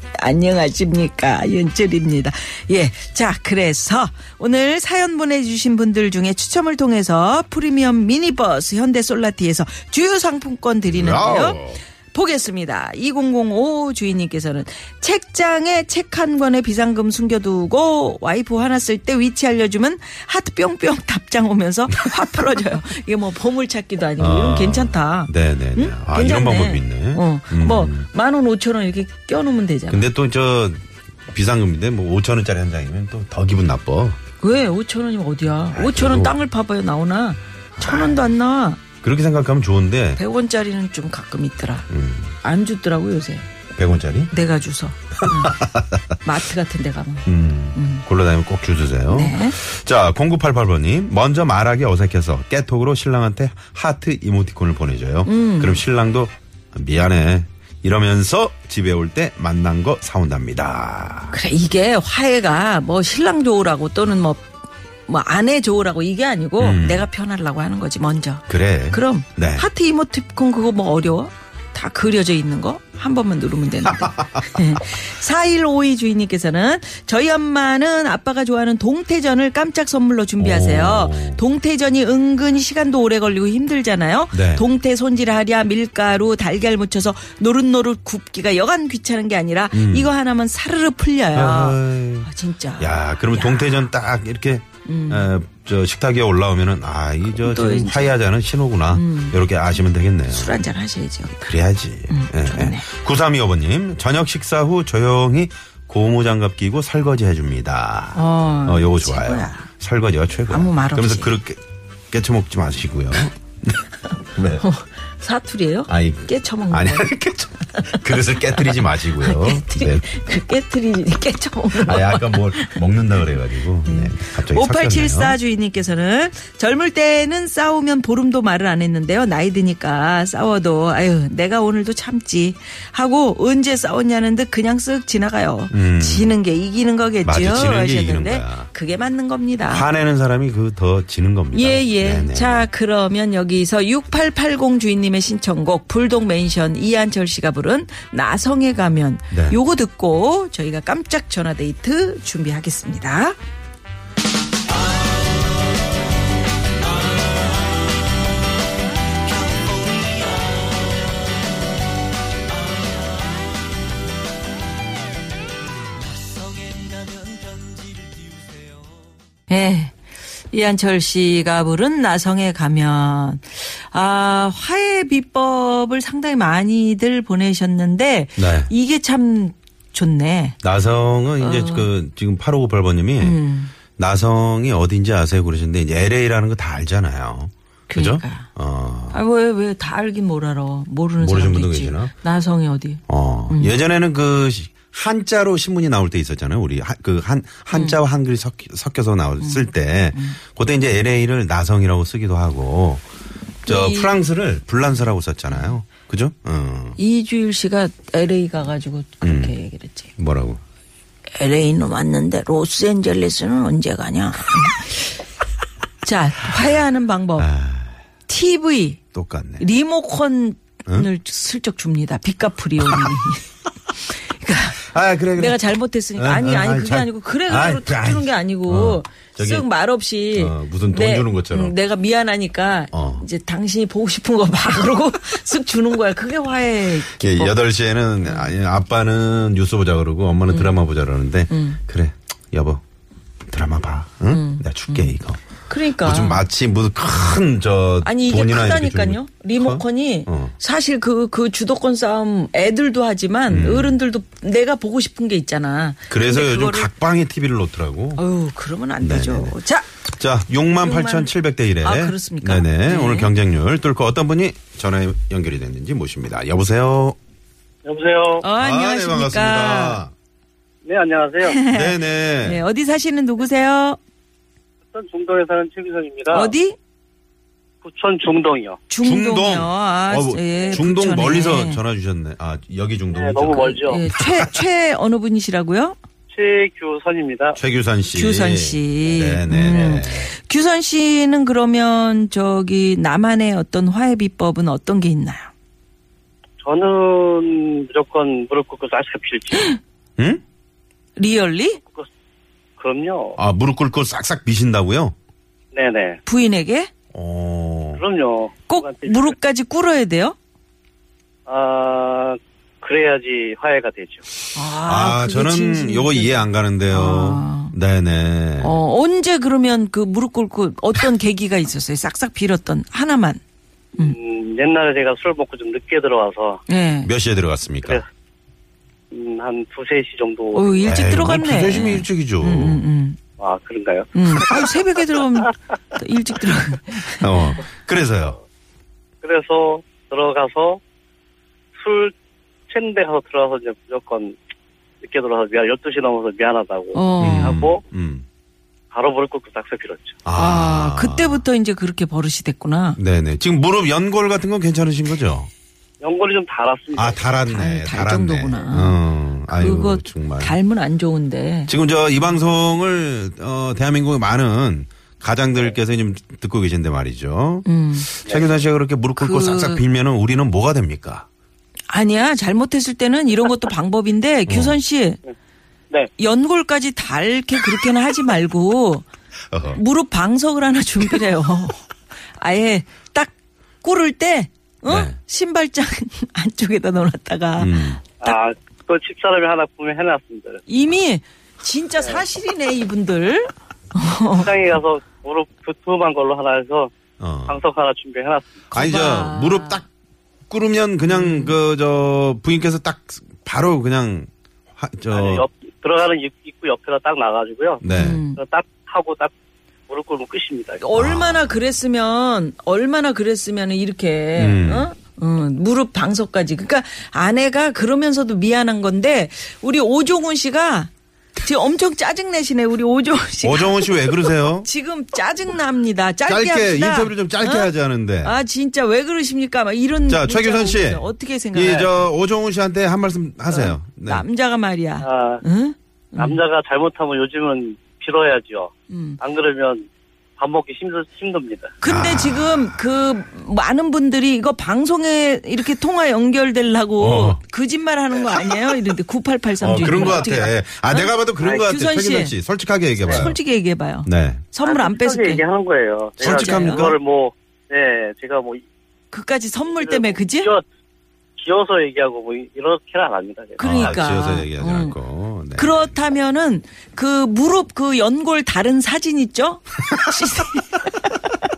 안녕하십니까 윤철입니다. 예, 자 그래서 오늘 사연 보내주신 분들 중에 추첨을 통해서 프리미엄 미니버스 현대솔라티에서 주유 상품권 드리는데요. 와우. 보겠습니다. 2005 주인님께서는 책장에 책 한 권의 비상금 숨겨두고 와이프 화났을 때 위치 알려주면 하트 뿅뿅 답장 오면서 확 풀어져요. 이게 뭐 보물찾기도 아니고 이건 아, 괜찮다. 네네네. 응? 어. 예? 아, 이런 음? 괜찮네. 방법이 있네. 어, 음. 뭐, 만 원, 오천 원 이렇게 껴놓으면 되잖아. 근데 또 저 비상금인데 뭐 5천 원짜리 한 장이면 또 더 기분 나빠. 왜? 오천 원이면 어디야? 오천 원 그래도- 땅을 파봐야 나오나? 천 원도 안 나와. 그렇게 생각하면 좋은데 백 원짜리는 좀 가끔 있더라. 음. 안 주더라고, 요새. 100원짜리? 내가 주서. 응. 마트 같은 데 가면. 음. 골라다니면 꼭 주드세요. 네. 자, 0988번님. 먼저 말하기 어색해서 깨톡으로 신랑한테 하트 이모티콘을 보내줘요. 음. 그럼 신랑도 미안해. 이러면서 집에 올 때 만난 거 사온답니다. 그래, 이게 화해가 뭐 신랑 좋으라고 또는 뭐, 뭐 아내 좋으라고 이게 아니고 음. 내가 편하려고 하는 거지, 먼저. 그래. 그럼 네. 하트 이모티콘 그거 뭐 어려워? 다 그려져 있는 거 한 번만 누르면 되는데. 4152 주인님께서는 저희 엄마는 아빠가 좋아하는 동태전을 깜짝 선물로 준비하세요. 오. 동태전이 은근히 시간도 오래 걸리고 힘들잖아요. 네. 동태 손질하랴 밀가루 달걀 묻혀서 노릇노릇 굽기가 여간 귀찮은 게 아니라 이거 하나만 사르르 풀려요. 음. 아이. 아, 진짜. 야, 그러면 동태전 딱 이렇게 어, 저 식탁 위에 올라오면은 아, 이저 음. 또 이제- 음. 화해하자는 신호구나. 이렇게 아시면 되겠네요. 술 한잔 하셔야죠. 그래야지. 예, 음, 좋네. 예. 9325번님, 저녁 식사 후 조용히 고무장갑 끼고 설거지 해줍니다. 어, 어, 요거 좋아요. 최고야. 설거지가 최고야. 아무 말 없이. 그러면서 그렇게 깨쳐먹지 마시고요. 네. 사투리예요? 아이. 깨쳐먹는 아니, 거. 깨쳐. 그릇을 깨뜨리지 마시고요. 네. 깨트리, 그 깨트리, 깨쳐먹는 아, 거. 약간 뭘 먹는다 그래가지고. 네. 갑자기. 5874 섞였네요. 주인님께서는 젊을 때는 싸우면 보름도 말을 안 했는데요. 나이 드니까 싸워도 아유 내가 오늘도 참지 하고 언제 싸웠냐는 듯 그냥 쓱 지나가요. 음. 지는 게 이기는 거겠죠. 맞아, 지는 게 이기는 하셨는데 거야. 그게 맞는 겁니다. 화내는 사람이 그 더 지는 겁니다. 예, 예. 네네. 자, 그러면 여기서 6880 주인님의 신청곡 불동 맨션 이한철 씨가 부른 나성에 가면 네. 요거 듣고 저희가 깜짝 전화 데이트 준비하겠습니다. 예. 이한철 씨가 부른 나성에 가면 아 화해 비법을 상당히 많이들 보내셨는데 네. 이게 참 좋네. 나성은 이제 아. 그 지금 8598번님이 음. 나성이 어딘지 아세요 그러셨는데 이제 LA라는 거 다 알잖아요. 그죠? 그러니까요. 어. 아 왜 왜 다 알긴 뭘 알아? 모르는 모르시는 사람도 분도 있지. 계시나? 나성이 어디? 어. 예전에는 그 시- 한자로 신문이 나올 때 있었잖아요. 우리 그 한 음. 한자와 한글이 섞, 섞여서 나왔을 때 그때 이제 LA를 나성이라고 쓰기도 하고 저 이- 프랑스를 블란스라고 썼잖아요. 그죠? 어. 이주일 씨가 LA 가가지고 그렇게 음. 얘기를 했지. 뭐라고? LA는 왔는데 로스앤젤레스는 언제 가냐? 자, 화해하는 방법. 아. TV 똑같네. 리모컨을 슬쩍 줍니다. 빛값 프리오님이. 그러니까 아 그래 그래. 내가 잘못했으니까 응, 아니 응, 아니 아니, 그게 잘- 아니고 그래 아이, 그대로 탁 아이, 주는 게 아니고 어, 저기, 쓱 말없이 어, 무슨 돈 주는 것처럼. 내가 미안하니까 어. 이제 당신이 보고 싶은 거 봐 그러고 쓱 주는 거야 그게 화해 이게 기법. 음. 8시에는 아니, 아빠는 뉴스 보자 그러고 엄마는 드라마 보자 그러는데 음. 그래 여보 드라마 봐. 응? 내가 줄게 음. 이거. 그러니까 무슨 마치 무슨 큰저 아니 이게 크다니까요 리모컨이 어. 사실 그 그 주도권 싸움 애들도 하지만 어른들도 내가 보고 싶은 게 있잖아 음. 그래서 근데 요즘 그거를- 각방에 네, TV를 놓더라고. 어휴 그러면 안 되죠 자 자, 6만 8,700대 1에. 아, 그렇습니까? 네네. 네. 오늘 경쟁률 뚫고 어떤 분이 전화에 연결이 됐는지 모십니다. 여보세요. 여보세요. 어, 아, 안녕하십니까 네 안녕하세요. 네, 반갑습니다. 네네. 네, 어디 사시는 누구세요 부천 중동에 사는 최규성입니다. 어디 부천 중동이요. 어, 중동이요. 아, 어, 뭐, 예, 중동 부천에. 멀리서 전화 주셨네. 아, 여기 중동이죠. 네, 너무 멀죠. 예, 최, 최 어느 분이시라고요? 최규선입니다. 최규선 씨. 규선 씨. 예. 네네. 음. 규선 씨는 그러면 저기 남한의 어떤 화해 비법은 어떤 게 있나요? 저는 무조건 무릎 꿇고 다시 갚힐지. 음. 응? 리얼리? 그럼요. 아, 무릎 꿇고 싹싹 비신다고요? 네네. 부인에게? 어. 그럼요. 꼭 무릎까지 꿇어야 돼요? 아 그래야지 화해가 되죠. 아, 그게 저는 진심인데. 요거 이해 안 가는데요. 아. 네네. 어, 언제 그러면 그 무릎 꿇고 어떤 계기가 있었어요? 싹싹 빌었던 하나만. 음, 옛날에 제가 술 먹고 좀 늦게 들어와서 예. 몇 시에 들어갔습니까? 그래. 음, 한 두세 시 정도. 어, 일찍 에이, 들어갔네. 뭐 두세시면 일찍이죠. 음, 음, 아 그런가요? 음. 음. 아, 새벽에 들어오면 일찍 들어. 어. 그래서요. 그래서 들어가서 술 챈데 가서 들어가서 이제 무조건 늦게 들어와서 미안 12시 넘어서 미안하다고 어. 음. 하고 음. 바로 무릎 꿇고 싹싹 빌었죠. 아, 그때부터 이제 그렇게 버릇이 됐구나. 네네. 지금 무릎 연골 같은 건 괜찮으신 거죠? 연골이 좀 달았습니다. 아, 달- 달았네. 달 달았네. 정도구나. 어, 아이고, 그거 정말. 닮으면 안 좋은데. 지금 저 이 방송을, 어, 대한민국의 많은 가장들께서 지금 듣고 계신데 말이죠. 음. 최규선 씨가 그렇게 무릎 꿇고 그- 싹싹 빌면은 우리는 뭐가 됩니까? 아니야, 잘못했을 때는 이런 것도 방법인데, 어. 규선 씨. 네. 연골까지 닳게 그렇게는 하지 말고, 어허. 무릎 방석을 하나 준비해요. 아예 딱 꿇을 때, 어? 네. 신발장 안쪽에다 넣어놨다가, 음. 아, 그 집사람이 하나 구매해놨습니다. 이미 진짜 사실이네, 이분들. 어. 시장에 가서 무릎 두툼한 걸로 하나 해서 어. 방석 하나 준비해놨습니다. 아니 저 거봐. 음. 무릎 딱 꿇으면 그냥 그 저 부인께서 딱 바로 그냥 하, 어. 아니, 저 옆, 들어가는 입, 입구 옆에다 딱 나가지고요. 네. 음. 그래서 딱 하고 딱 무릎 꿇으면 뭐 끝입니다. 어. 얼마나 그랬으면 얼마나 그랬으면 이렇게 음. 어? 어, 무릎 방석까지 그러니까 아내가 그러면서도 미안한 건데 우리 오종훈 씨가 지금 엄청 짜증 내시네 우리 오종훈 씨가 오정훈 씨 왜 그러세요? 지금 짜증 납니다 짧게, 짧게 합시다. 인터뷰를 좀 짧게 어? 하지 않은데. 아 진짜 왜 그러십니까 막 이런 자 문자가 최규선 씨, 오면서 어떻게 그 생각해요 이 저 오정훈 씨한테 한 말씀 하세요. 네. 어? 남자가 말이야 아, 응? 남자가 잘못하면 요즘은 빌어야죠. 음. 안 그러면 밥 먹기 힘들, 힘듭니다. 근데 아. 지금 그 많은 분들이 이거 방송에 이렇게 통화 연결되려고 어. 거짓말 하는 거 아니에요? 이런데 9883 어, 중에 그런 것 같아. 어떻게 알아? 아 내가 봐도 그런 아이, 것 같아. 규선 씨. 최규선 씨 솔직하게 얘기해봐요. 솔직히 얘기해봐요. 네. 선물 안 아, 솔직하게 뺏을게. 얘기하는 거예요. 제가 솔직합니까? 그거를 뭐, 네, 제가 뭐, 그까지 선물 때문에 그지? 기어, 기어서 얘기하고 뭐, 이렇게는 안 합니다. 제가. 그러니까. 아, 지어서 얘기하지 응. 않고. 네. 그렇다면은 그 무릎 그 연골 다른 사진 있죠?